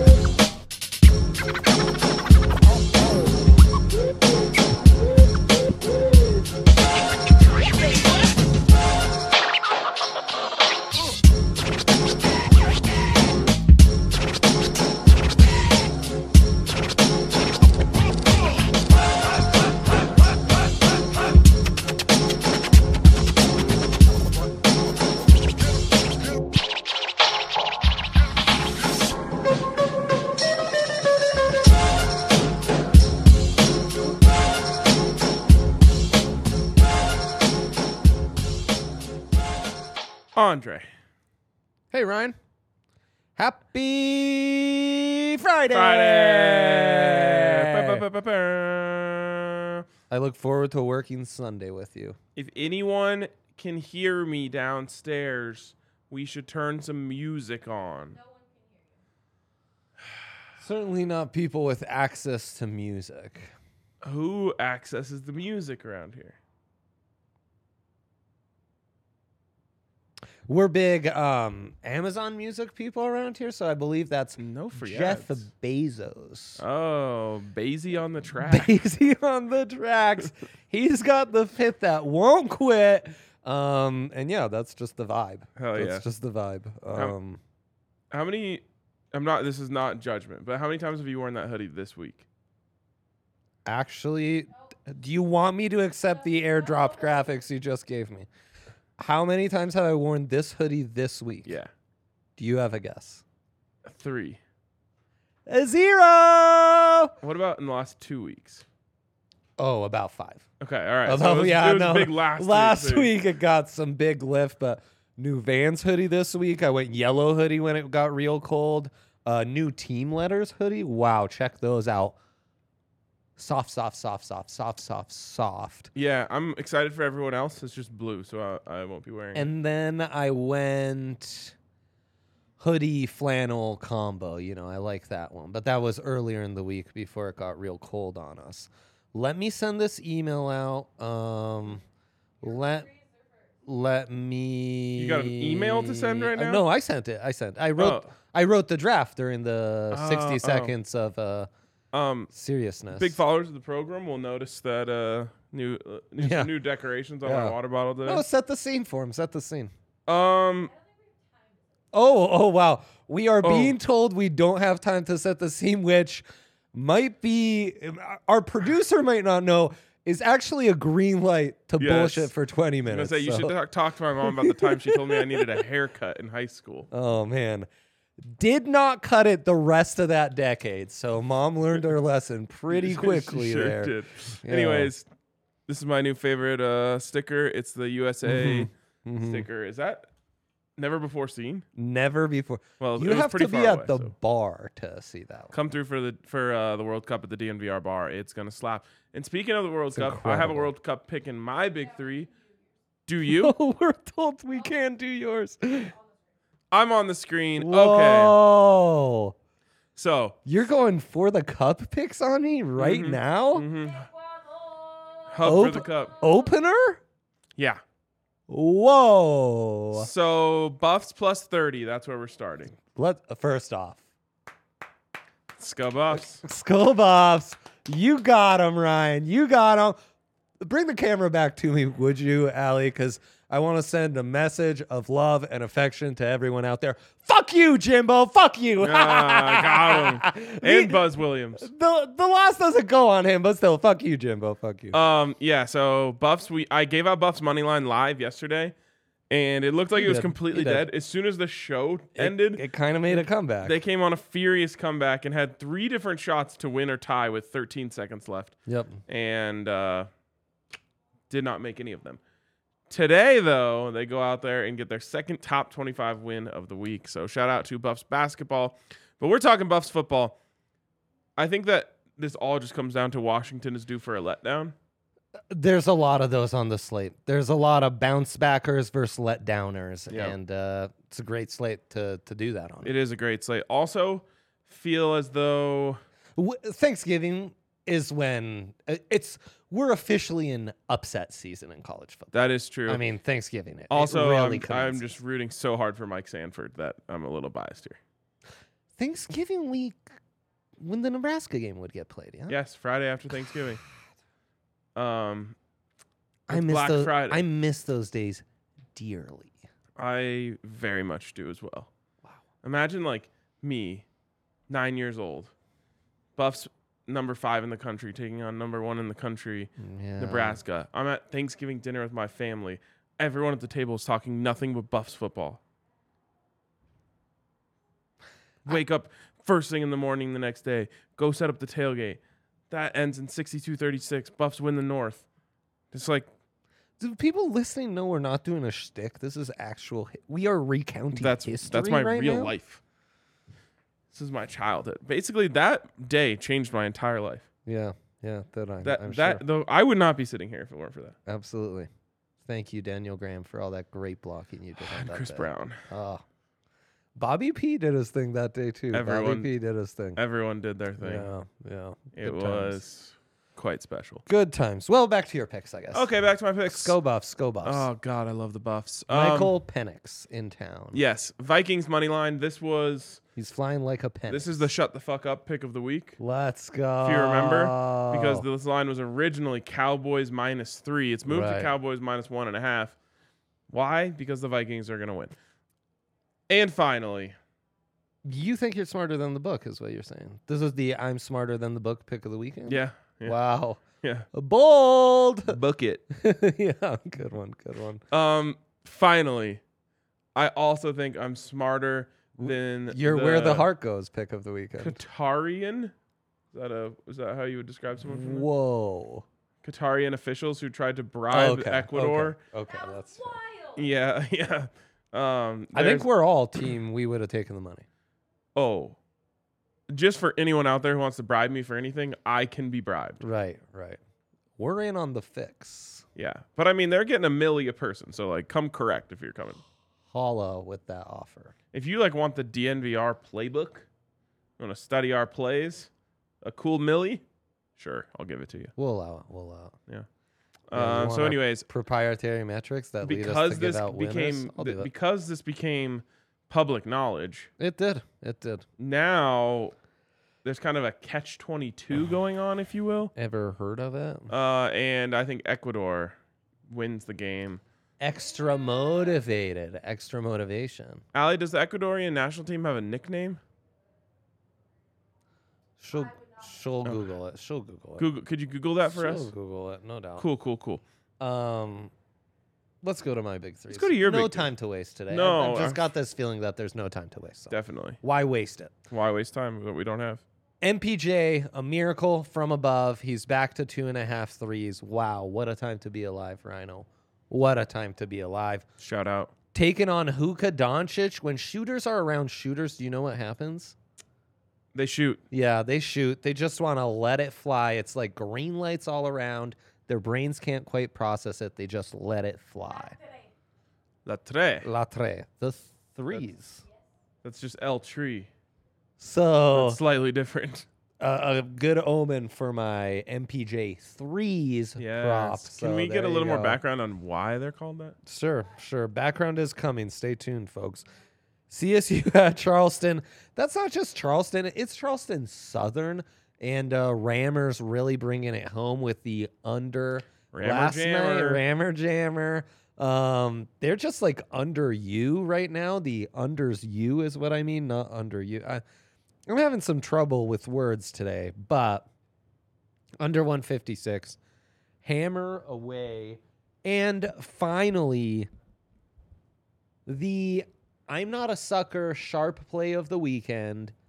Andre. Hey, Ryan. Happy Friday. Friday. Ba-ba-ba-ba-ba. I look forward to working Sunday with you. If anyone can hear me downstairs, we should turn some music on. Certainly not people with access to music. Who accesses the music around here? We're big um, Amazon music people around here, so I believe that's No free Jeff ads. Bezos. Oh, Basie on the track. Bezy Uh. on the tracks. He's got the fit that won't quit. Um, and yeah, that's just the vibe. Hell that's yeah. just the vibe. How- Um, How many? I'm not. This is not judgment, but how many times have you worn that hoodie this week? Actually, do you want me to accept the airdropped graphics you just gave me? How many times have I worn this hoodie this week? Yeah, Do you have a guess? three. A zero. What about in the last two weeks? Oh, about five. Okay, all right. so Although, it was, yeah, it was no. big last week, last too. week it got some big lift, but new Vans hoodie this week. I went yellow hoodie when it got real cold. Uh, new team letters hoodie. Wow, check those out. Soft, soft, soft, soft, soft, soft, soft. Yeah, I'm excited for everyone else. It's just blue, so I, I won't be wearing. it. And then I went hoodie flannel combo. You know, I like that one. But that was earlier in the week before it got real cold on us. Let me send this email out. Um, let let me. You got an email to send right Uh, now? no, I sent it. I sent. I wrote. Oh. I wrote the draft during the Oh, oh. sixty seconds of uh, Um, seriousness. big followers of the program will notice that uh, new uh, new, Yeah. new decorations on my Yeah. water bottle today. No, Oh, set the scene for him. Set the scene. Um, Oh, oh wow. We are Oh. being told we don't have time to set the scene, which might be our producer might not know is actually a green light to Yes. bullshit for 20 I'm gonna minutes. say you so- should talk, talk to my mom about the time she told me I needed a haircut in high school. Oh man. Did not cut it the rest of that decade. So mom learned her lesson pretty She quickly sure there. did. Yeah. Anyways, this is my new favorite uh, sticker. It's the USA Mhm. sticker. Is that never before seen? Never before. Well, you it was have pretty to be far at away, the so. bar to see that one. Come through for the for uh, the World Cup at the DNVR bar. It's gonna slap. And speaking of the World Cup, I have a incredible. World Cup pick in my big three. Do you? Oh, we're told we can do yours. I'm on the screen. Okay. Whoa. So You're going for the cup picks on me right Mhm. now? hub for Ope- the cup. Opener? Yeah. Whoa. So buffs plus thirty. That's where we're starting. Let first off, Let's go buffs. Skull Bobs, you got him, Ryan. You got him. Bring the camera back to me, would you, Allie? Because I want to send a message of love and affection to everyone out there. Fuck you, Jimbo. Fuck you. Ah, got him. And Buzz Williams. the the loss doesn't go on him, but still, fuck Uh, you, Jimbo. Fuck you. Um, yeah. So Buffs, we I gave out Buffs money line live yesterday. and it looked like He it was did. completely He did. dead. As soon as the show It- ended, It, kind of made a comeback. they came on a furious comeback and had three different shots to win or tie with 13 seconds left, yep. and uh, did not make any of them. Today, though, they go out there and get their second top 25 win of the week. So shout out to Buffs basketball, but we're talking Buffs football. I think that this all just comes down to Washington is due for a letdown. There's a lot of those on the slate. There's a lot of bounce backers versus letdowners, Yeah. and uh, it's a great slate to to do that on. It is a great slate. Also, feel as though W- Thanksgiving is when uh, it's we're officially in upset season in college football. that is true. I mean, Thanksgiving. It, it also, um, really I'm, I'm commences. just rooting so hard for Mike Sanford that I'm a little biased here. Thanksgiving week when the Nebraska game would get played. Yeah, Yes, Friday after Thanksgiving. Um, I it's miss Black those. Friday. I miss those days dearly. I very much do as well. Wow. Imagine like me, nine years old, Buffs number five in the country, taking on number one in the country, Yeah. Nebraska. I'm at Thanksgiving dinner with my family. Everyone at the table is talking nothing but Buffs football. Wake up first thing in the morning the next day. Go set up the tailgate. That ends in 62-36. Buffs win the North. It's like Do people listening know we're not doing a shtick? This is actual. hi- We are recounting that's history. that's my right real now? life. This is my childhood. Basically, that day changed my entire life. Yeah, yeah. That I'm, That I'm that sure. though I would not be sitting here if it weren't for that. Absolutely. Thank you, Daniel Graham, for all that great blocking you did. on And that Chris day. Brown. Oh. Bobby P did his thing that day too. Everyone- Bobby P did his thing. Everyone did their thing. Yeah, yeah. it Good was times. quite special. good times. Well, back to your picks, I guess. Okay, back to my picks. Go Buffs, go Buffs. Oh God, I love the Buffs. Um, Michael Penix in town. Yes, Vikings money line. This was He's flying like a penix. this is the shut the fuck up pick of the week Let's go. if you remember, because Oh. this line was originally Cowboys minus three. It's moved to Right. Cowboys minus one and a half. Why? Because the Vikings are gonna win. And finally, you think you're smarter than the book is what you're saying. This is the I'm smarter than the book pick of the weekend. yeah, yeah, Wow. yeah. Bold. book it. yeah. Good one. Good one. Um, finally, I also think I'm smarter than You're where the heart goes pick of the weekend. Qatarian. Is that a is that how you would describe someone? From there? Whoa. Qatarian officials who tried to bribe Ecuador. Okay, okay, that's. fair. Yeah, yeah. Um, I there's- think we're all team. We would have taken the money. oh, just for anyone out there who wants to bribe me for anything, I can be bribed. Right, right. We're in on the fix. Yeah, but I mean they're getting a milli a person, so like come correct if you're coming. Holla with that offer. If you like want the DNVR playbook, want to study our plays, a cool milli, sure, I'll give it to you. We'll allow it. We'll allow it. Yeah, you Uh, want so, our anyways, Proprietary metrics that lead us because to give this out winners. became I'll th- do it. because this became public knowledge, It did. It did. now there's kind of a catch 22 going on, if you will. Ever heard of it? Uh, and I think Ecuador wins the game. Extra motivated. Extra motivation. Ali, does the Ecuadorian national team have a nickname? She'll she'll Google it. She'll Google it. Google, could you Google that for She'll us? Google it. No doubt. Cool, cool, cool. Um, let's go to my big three. Let's go to your no big three. time to waste today. I've- No, I've, I've- just got this feeling that there's no time to waste. So Definitely. why waste it? Why waste time with what we don't have? MPJ, a miracle from above. He's back to two and a half threes. Wow, what a time to be alive, Rhino. What a time to be alive. Shout out. Taking on Huka Doncic. When shooters are around shooters, do you know what happens? They shoot. Yeah, they shoot. They just want to let it fly. It's like green lights all around. Their brains can't quite process it. They just let it fly. La Tre. La tre, the threes. That's just El Tree. So Oh. That's slightly different. uh, a good omen for my MPJ threes Yes. prop. Can So we get there a you little more go. background on why they're called that? Sure, sure. Background is coming. Stay tuned, folks. CSU at Charleston. That's not just Charleston, it's Charleston Southern. And uh, Rammers really bringing it home with the under Rammer last jammer. night. Rammer Jammer. Um, they're just like under you right now. The unders you is what I mean, not under you. I, I'm having some trouble with words today, but under 156 hammer away and finally the I'm not a sucker sharp play of the weekend,